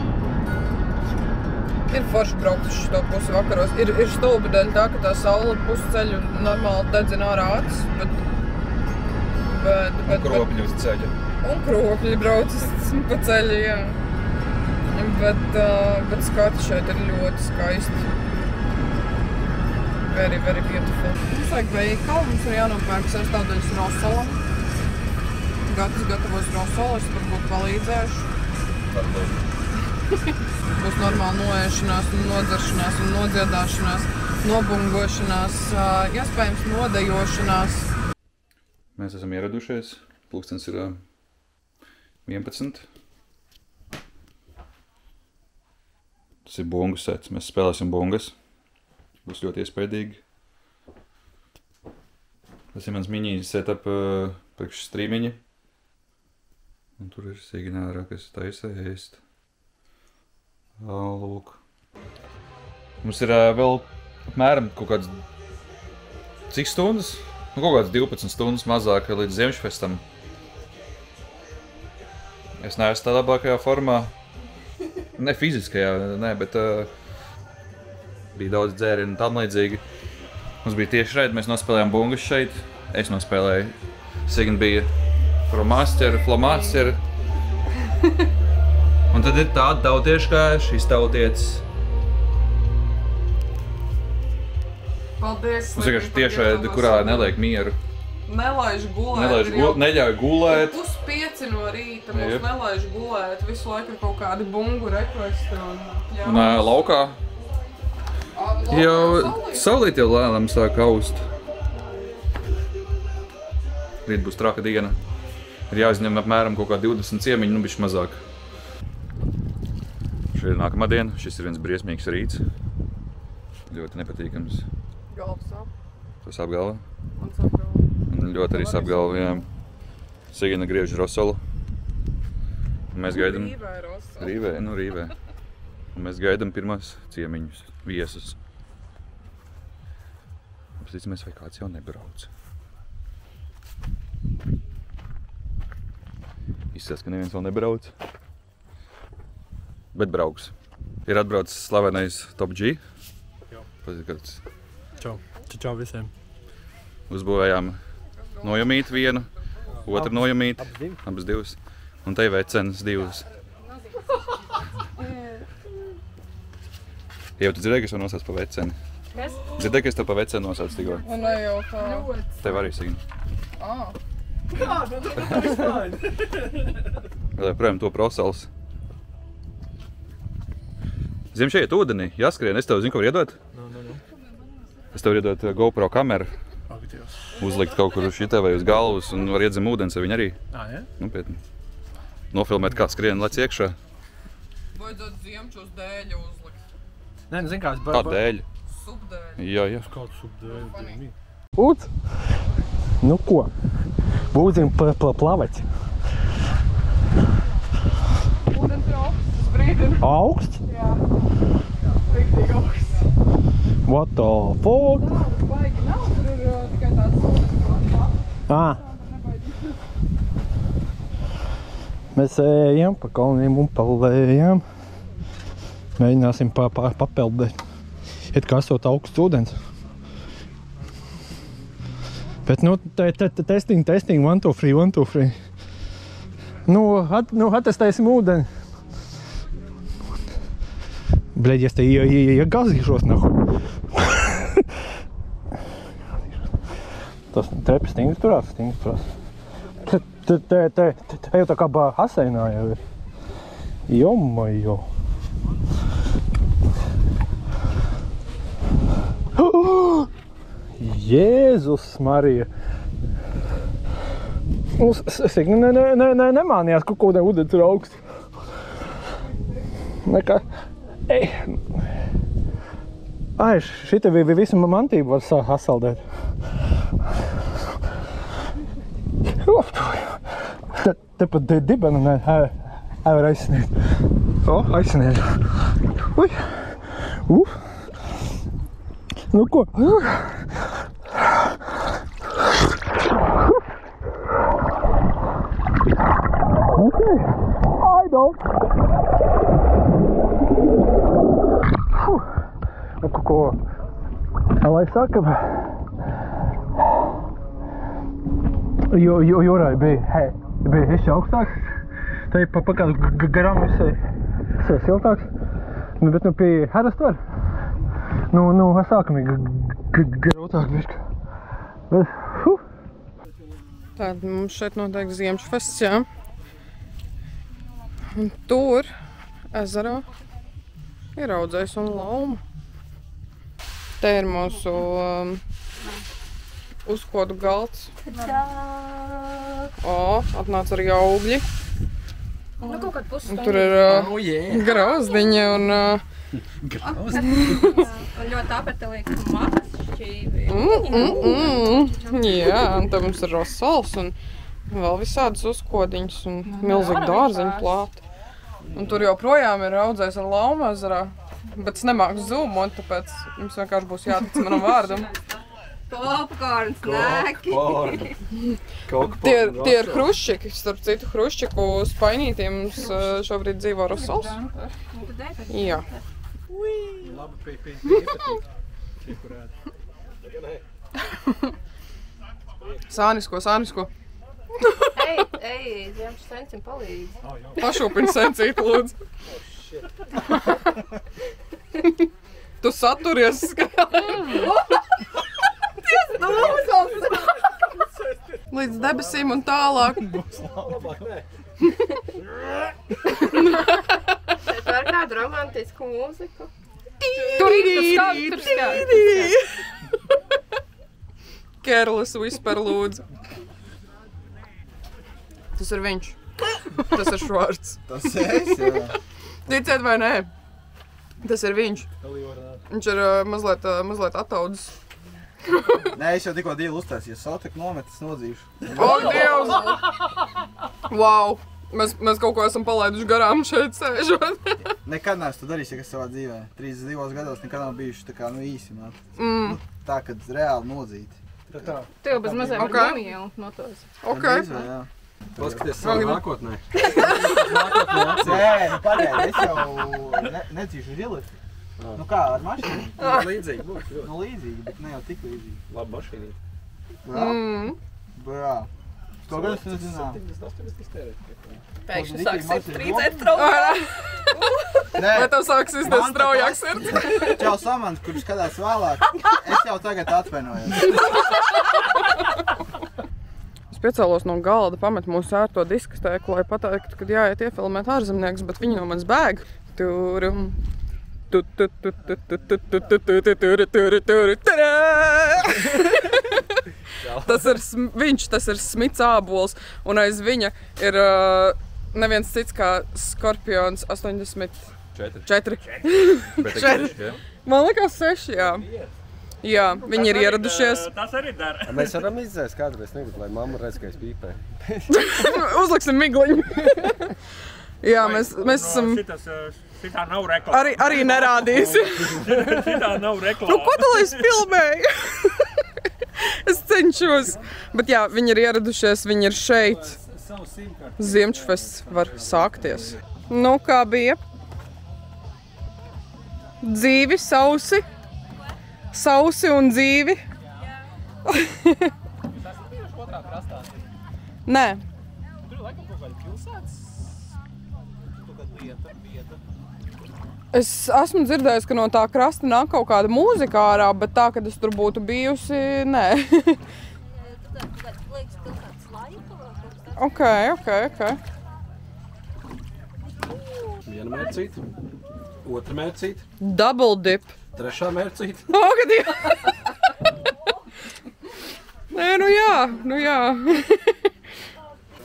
Ir forši braukt uz šo pusi vakaros. Ir, ir stulbi dēļ tā, ka tā saule pusi ceļu normāli dedzina ārā acis, bet... Bet, bet, bet, Kropļi uz ceļa. Un kropļi braucas pa ceļu, jā. Bet, uh, bet skati šeit ir ļoti skaisti. Very, very beautiful. Mums vajag veikalu, mums ir jānopērk sastāvdaļas rosolam. Gatis gatavos rosolu, es varbūt palīdzēšu. Varbūt. Būs normāla noēšanās, un nodzeršanās, un nodziedāšanās, nobungošanās, uh, iespējams nodejošanās. Mēs esam ieradušies. Pūkstens ir ā, 11. Tas ir bungu sets. Mēs spēlēsim bungas. Būs ļoti iespaidīgi. Tas ir mans mini setup uh, priekš strīmiņa. Un tur ir signāra, kas taisa ēst. Lūk. Mums ir uh, vēl apmēram kaut kāds cik stundas? Nu, kaut kāds 12 stundas mazāk līdz Ziemassvētkiem. Es neesmu tādā labākajā formā. Ne fiziskajā, ne, bet uh, bija daudz dzērienu un tam līdzīgi. Mums bija tieši šeit, mēs nospēlējām bungas šeit. Es nospēlēju. Signa bija Flomastera, Flomastera. Un tad ir tāda tautieša kā šis tautietis. Paldies! Mums vienkārši tiešraidi, kurā neliek mieru. Nelaiž gulēt. Nelaiž ir gu, jau neļauj gulēt. Puspieci no rīta mums Jep. nelaiž gulēt. Visu laiku ir kaut kādi bungu rekvesti. Un, jā. Un laukā jau saulīt. jau lēnām sāk aust. Rīt būs traka diena. Ir jāizņem apmēram kaut kā 20 ciemiņu, nu bišķi mazāk. Šī ir nākamā diena. Šis ir viens briesmīgs rīts. Ļoti nepatīkams. Galvas sāp. Tas apgalva. Man sāp galva. Un ļoti arī apgalva, jā. Sigina griež rosolu. Mēs gaidām Rīvē, nu Rīvē. Un mēs gaidām pirmās ciemiņus, viesus. Apstīsimies, vai kāds jau nebrauc. Izskatās, ka neviens vēl nebrauc. Bet brauks. Ir atbraucis slavenais Top G. Čau. Čau, čau visiem. Uzbūvējām nojamīti vienu, otru nojamīti, Abas divas. Un te vecenas divas. Jau tu dzirdēji, ka es to nosaucu pa veceni? Kas? Dzirdēji, ka es to pa veceni nosaucu tikko. Un ne jau tā. Tev arī signi. Ah, Vēl joprojām to prosals. Zem šeit ūdenī, jāskrien. Es tev zinu, ko var iedot. Nu, nu, nu. Es tev varu iedot uh, GoPro kameru uzlikt kaut kur uz šitā vai uz galvas un var iedzem ūdens ar viņu arī. Ā, ja? Nu, Nopietni. Nofilmēt, kā skrien lec iekšā. Vajadzētu ziemčos dēļu uzlikt. Nē, nu zin kā es... Kā dēļ? Subdēļ. Jā, jā. Kādu subdēļ? Ūdz? Nu ko? Būsim plavać. Ūdens ir augsts uz brīdi. Augsts? Jā. Riktīgi augsts. What the fuck? Nav, baigi nav. Ah. Mēs ejam pa kalniem un pa lejām. Mēģināsim pa, pa, papeldēt. It kā esot augsts ūdens. Bet nu, te, te, te, testing, testing, one, two, three, one, two, three. Nu, at, nu attestēsim ūdeni. Bļaļ, es te ie- ie- iegāzīšos, nahu. Tas trepas stingri turās, stingri turās. Te, te, te, te, te, te jau tā kā baseinā jau ir. Jomajo. Jēzus Marija. Mums Signi ne, ne, ne, ne, nemānījās, ka kaut kādā ūdens ir augsts. Nekā. Ej. Ai, šitā bija visu mantību var sa- sasaldēt. Te, te pat di- dibenu ne, ē, ē, var aizsniegt. O, aizsniegt. Ui. Uf. Nu ko? Okay. Don't. Fuh. Nu, ko, ko? Lai saka, jo, jo, jūrai bija, hei, bija viņš augstāks. Tā ir pa, pa kādu g- g- gramu visai, visai siltāks. Nu, bet nu pie heras var. Nu, nu, sākumī g- g- grūtāk bišķi. Bet, huh. Tad mums šeit notiek Ziemassvētku jā. Un tur ezerā ir audzējs un lauma. Te ir mūsu um, uzkodu galds. O, atnāca arī augļi. Nu, kaut kāda Un pusstunda. tur ir uh, Oh, yeah. grauzdiņa un uh, Grauz. Un ļoti apetīlīgi mašķīvi. mm, mm, mm. Jā, un te mums ir rosals un vēl visādas uzkodiņas un milzīgi dārziņu plāti. Un tur joprojām ir audzējs ar laumu ezerā. Bet es nemāku zūmot, tāpēc jums vienkārši būs jātic manam vārdam. Popkorns, nēki. Tie, ir- tie ir hrušķiki, starp citu, hrušķiku spainītiem mums uh, šobrīd dzīvo rosals. Jā. Labi, pie, pie, pie, ēd. Sānisko, sānisko. Ej, ej, Ziemš sencim palīdz. Oh, jā. Pašūpiņu sencīt, lūdzu. tu saturies. Līdz debesīm un tālāk. Labāk, nē. Šeit var kādu romantisku mūziku. Tur ir skan. Kērlis vispār lūdzu. Tas ir viņš. Tas ir Švārds. Tas es, jā. Ticiet vai nē? Tas ir viņš. Viņš ir uh, mazliet, uh, mazliet attaudzis. Nē, es jau tikko divu uztaisīju. Sātak nometas nodzīšu. O, Dievs! Wow! Mēs, mēs kaut ko esam palaiduši garām šeit sēžot. Nekad neesmu to darījis, ja kas savā dzīvē. 32 gados nekad nav bijuši tā kā, nu, īsi. Man. Mm, Tā, kad reāli nodzīt. Tā tā. Jau bez maziem Ok. okay. gumielu no tos. ok. Vai, jā. Paskaties savu nākotnē. Nē, nu pagaidi, es jau ne, necīšu žili. Nu kā, ar mašīnu? Līdzīgi būs. Nu līdzīgi, bet ne jau tik līdzīgi. Labi mašīnī. Mm. Bjā. To gan es nezināju. 70, 80 tērēt. Pēkšņi Rītīgi sāks mašīna trīcēt straujāk. Nē, Vai tev sāks Man izdot pat straujāk tas- sirds? Čau Samants, kurš skatās vēlāk. Es jau tagad atvainojos. Es piecēlos no galda, pametu mūsu ērto diskotēku, lai pateiktu, ka jāiet iefilmēt ārzemnieks, bet viņi no manis bēg. Turum. Tas ir viņš, tas ir smits ābols, un aiz viņa ir uh, neviens cits kā skorpions 84. 4. 4. Man liekas, 6. Jā. Jā, viņi tas ir arī, ieradušies. Tā, tas arī dara. Mēs varam izdzēst kādreiz, negribu, lai mamma redz, ka es pīpēju. Uzliksim migliņu. Jā, mēs, mēs esam. Šitas, uh, šitā nav reklāma. Arī, arī nerādīsim. Šitā nav Nu, reklāma. ko tu lai es filmēju? es cenšos. Bet jā, viņi ir ieradušies, viņi ir šeit. Ziemčfests var sākties. Nu, kā bija? Dzīvi, sausi. Sausi un dzīvi. Nē. Es esmu dzirdējis, ka no tā krasta nāk kaut kāda mūzika ārā, bet tā, ka es tur būtu bijusi, nē. ok, ok, ok. Viena mērcīta, otra mērcīta, Double dip. trešā mērcīta. O, kad jā! Nē, nu jā, nu jā.